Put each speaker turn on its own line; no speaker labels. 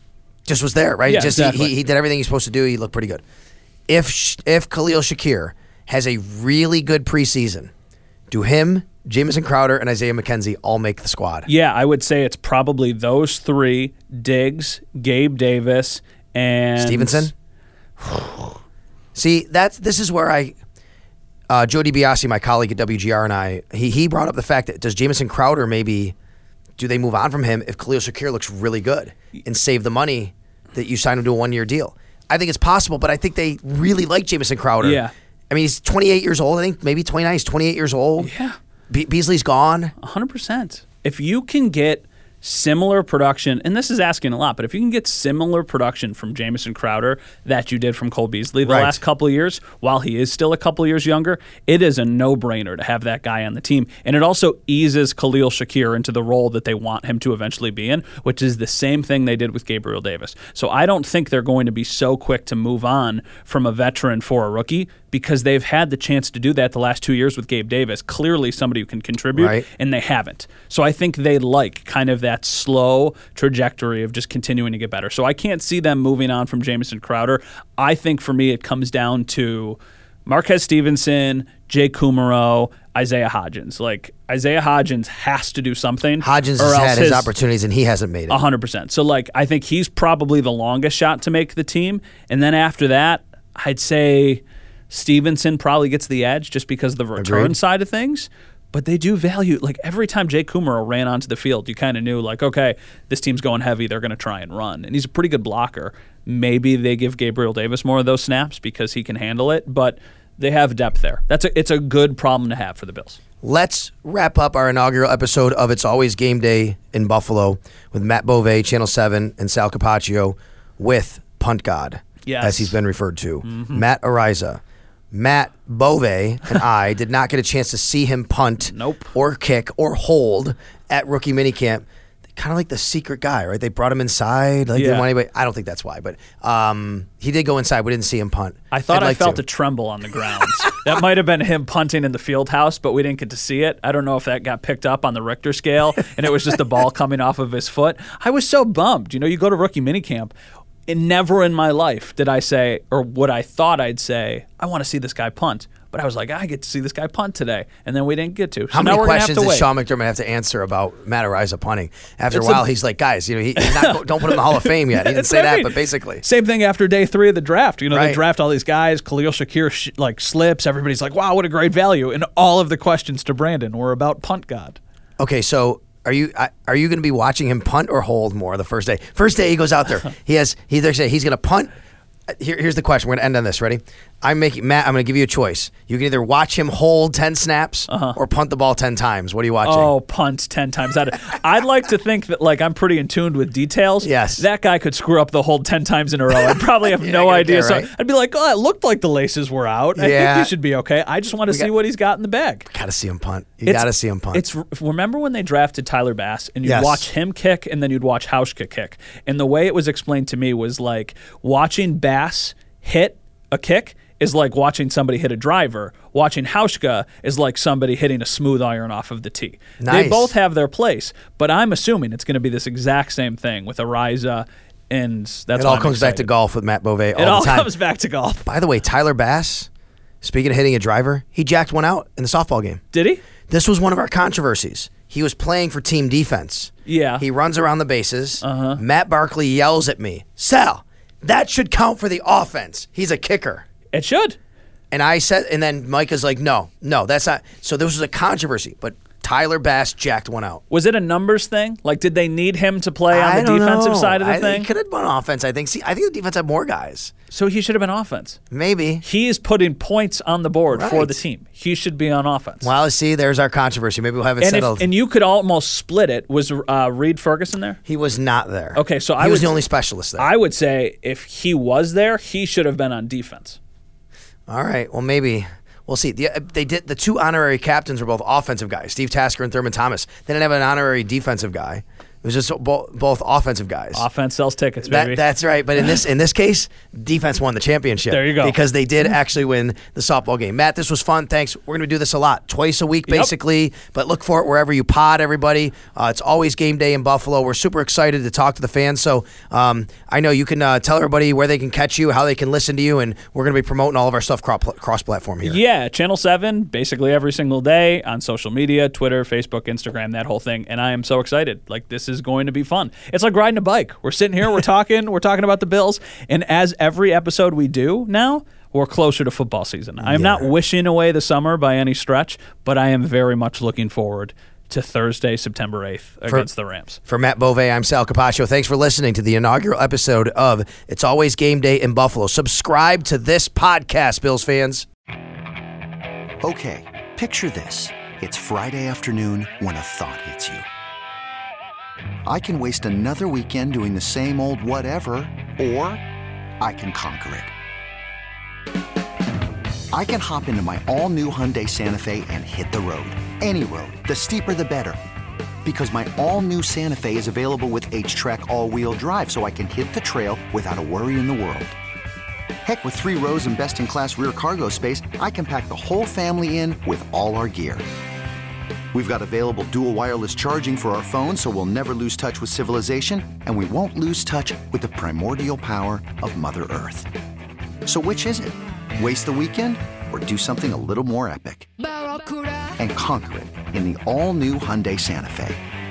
just was there, right?
Yeah,
just
exactly.
he, he, did everything he's supposed to do. He looked pretty good. If if Khalil Shakir has a really good preseason, do him, Jamison Crowder, and Isaiah McKenzie all make the squad?
Yeah, I would say it's probably those three: Diggs, Gabe Davis, and
Stevenson. See, that's this is where I, uh, Joe DiBiase, my colleague at WGR, and I, he he brought up the fact that does Jamison Crowder maybe do they move on from him if Khalil Shakir looks really good and save the money that you signed him to a one year deal? I think it's possible, but I think they really like Jamison Crowder.
Yeah.
I mean, he's 28 years old. I think maybe 29. He's 28 years old.
Yeah.
Be- Beasley's gone.
100%. If you can get similar production, and this is asking a lot, but if you can get similar production from Jamison Crowder that you did from Cole Beasley the
Right.
last couple of years, while he is still a couple years younger, it is a no brainer to have that guy on the team. And it also eases Khalil Shakir into the role that they want him to eventually be in, which is the same thing they did with Gabriel Davis. So I don't think they're going to be so quick to move on from a veteran for a rookie because they've had the chance to do that the last two years with Gabe Davis. Clearly, somebody who can contribute
Right.
and they haven't. So I think they like kind of that slow trajectory of just continuing to get better. So I can't see them moving on from Jamison Crowder. I think for me, it comes down to Marquez Stevenson, Jake Kumerow, Isaiah Hodgins. Like Isaiah Hodgins has to do something.
Hodgins
or
has
else
had his opportunities and he hasn't made it.
a hundred percent. So like I think he's probably the longest shot to make the team, and then after that, I'd say Stevenson probably gets the edge just because of the return
Agreed.
side of things. But they do value like every time Jake Kumerow ran onto the field, you kind of knew like okay, this team's going heavy. They're going to try and run, and he's a pretty good blocker. Maybe they give Gabriel Davis more of those snaps because he can handle it, but. They have depth there. That's a it's a good problem to have for the Bills.
Let's wrap up our inaugural episode of It's Always Game Day in Buffalo with Matt Bove, Channel 7, and Sal Capaccio with Punt God,
Yes.
as he's been referred to. Mm-hmm. Matt Araiza. Matt Bove and I did not get a chance to see him punt
Nope.
or kick or hold at rookie minicamp. Kind of like the secret guy, right? They brought him inside. Like they
Yeah.
didn't want anybody. I don't think that's why, but um, he did go inside. We didn't see him punt.
I thought
I'd
I
like
felt
to.
a tremble on the ground. that might have been him punting in the field house, but we didn't get to see it. I don't know if that got picked up on the Richter scale and it was just a ball coming off of his foot. I was so bummed. You know, you go to rookie minicamp, and never in my life did I say, or what I thought I'd say, I want to see this guy punt. But I was like, I get to see this guy punt today, and then we didn't get to. So
How many
we're gonna have
questions did. Sean McDermott have to answer about Matt Araiza punting? After
It's
a while,
a-
he's like, guys, you know, he, not, don't put him in the Hall of Fame yet. He didn't say
I
that,
mean.
but basically.
Same thing after day three of the draft. You know, they draft all these guys. Khalil Shakir sh- like slips. Everybody's like, "Wow, what a great value!" And all of the questions to Brandon were about punt god.
Okay, so are you are you going to be watching him punt or hold more the first day? First day he goes out there. He has he saying he's going to punt. Uh, Here, here's the question. We're going to end on this. Ready? I'm making Matt. I'm going to give you a choice. You can either watch him hold ten snaps uh-huh. or punt the ball ten times. What are you watching?
Oh, punt ten times out. Of, I'd like to think that like I'm pretty in tune with details.
Yes.
that guy could screw up the hold ten times in a row. I'd probably have no idea.
care,
So? I'd be like, oh, it looked like the laces were out. I
Yeah.
think he should be okay. I just want to see
got-
what he's got in the bag.
Got to see him punt. You got to see him punt.
It's remember when they drafted Tyler Bass and you'd
Yes.
watch him kick and then you'd watch Hauschka kick. And the way it was explained to me was like watching Bass hit a kick is like watching somebody hit a driver. Watching Hauschka is like somebody hitting a smooth iron off of the tee.
Nice.
They both have their place, but I'm assuming it's going to be this exact same thing with Araiza and that's
it all comes back to golf with Matt Bove all
It
the
all
time.
comes back to golf.
By the way, Tyler Bass, speaking of hitting a driver, he jacked one out in the softball game.
Did he?
This was one of our controversies. He was playing for team defense.
Yeah.
He runs around the bases. Uh-huh. Matt Barkley yells at me, Sal, that should count for the offense. He's a kicker.
It should.
And I said, and then Micah's like, no, no, that's not. So this was a controversy, but Tyler Bass jacked one out.
Was it a numbers thing? Like, did they need him to play on
I
the defensive
know.
side of the
I,
thing?
He could have been offense, I think. See, I think the defense had more guys.
So he should have been offense.
Maybe.
He is putting points on the board for the team. He should be on offense.
Well, see, there's our controversy. Maybe we'll have it
and, if,
settled.
and you could almost split it. Was uh, Reid Ferguson there?
he was not there.
Okay, so
he
I
was
would-
the only specialist there.
I would say if he was there, he should have been on defense.
All right. Well, maybe we'll see. The, uh, they did the two honorary captains were both offensive guys, Steve Tasker and Thurman Thomas. They didn't have an honorary defensive guy. It was just bo- both offensive guys.
Offense sells tickets, baby.
That, that's right. But in this in this case, defense won the championship.
There you go.
Because they did actually win the softball game. Matt, this was fun. Thanks. We're going to do this a lot, twice a week,
Yep.
basically. But look for it wherever you pod, everybody. Uh, it's always game day in Buffalo. We're super excited to talk to the fans. So um, I know you can uh, tell everybody where they can catch you, how they can listen to you, and we're going to be promoting all of our stuff cross platform here.
Yeah, Channel 7, basically every single day on social media Twitter, Facebook, Instagram, that whole thing. And I am so excited. Like, this is going to be fun. It's like riding a bike. We're sitting here, we're talking, we're talking about the Bills. And as every episode we do now, we're closer to football season. I'm not wishing away the summer by any stretch, but I am very much looking forward to Thursday, September 8th against the Rams.
For Matt Bove, I'm Sal Capaccio. Thanks for listening to the inaugural episode of It's Always Game Day in Buffalo. Subscribe to this podcast, Bills fans.
Okay, picture this. It's Friday afternoon when a thought hits you. I can waste another weekend doing the same old whatever, or I can conquer it. I can hop into my all new Hyundai Santa Fe and hit the road. Any road. The steeper, the better. Because my all new Santa Fe is available with HTRAC, all wheel drive, so I can hit the trail without a worry in the world. Heck, with three rows and best in class rear cargo space, I can pack the whole family in with all our gear. We've got available dual wireless charging for our phones, so we'll never lose touch with civilization, and we won't lose touch with the primordial power of Mother Earth. So, which is it? Waste the weekend or do something a little more epic? And conquer it in the all new Hyundai Santa Fe.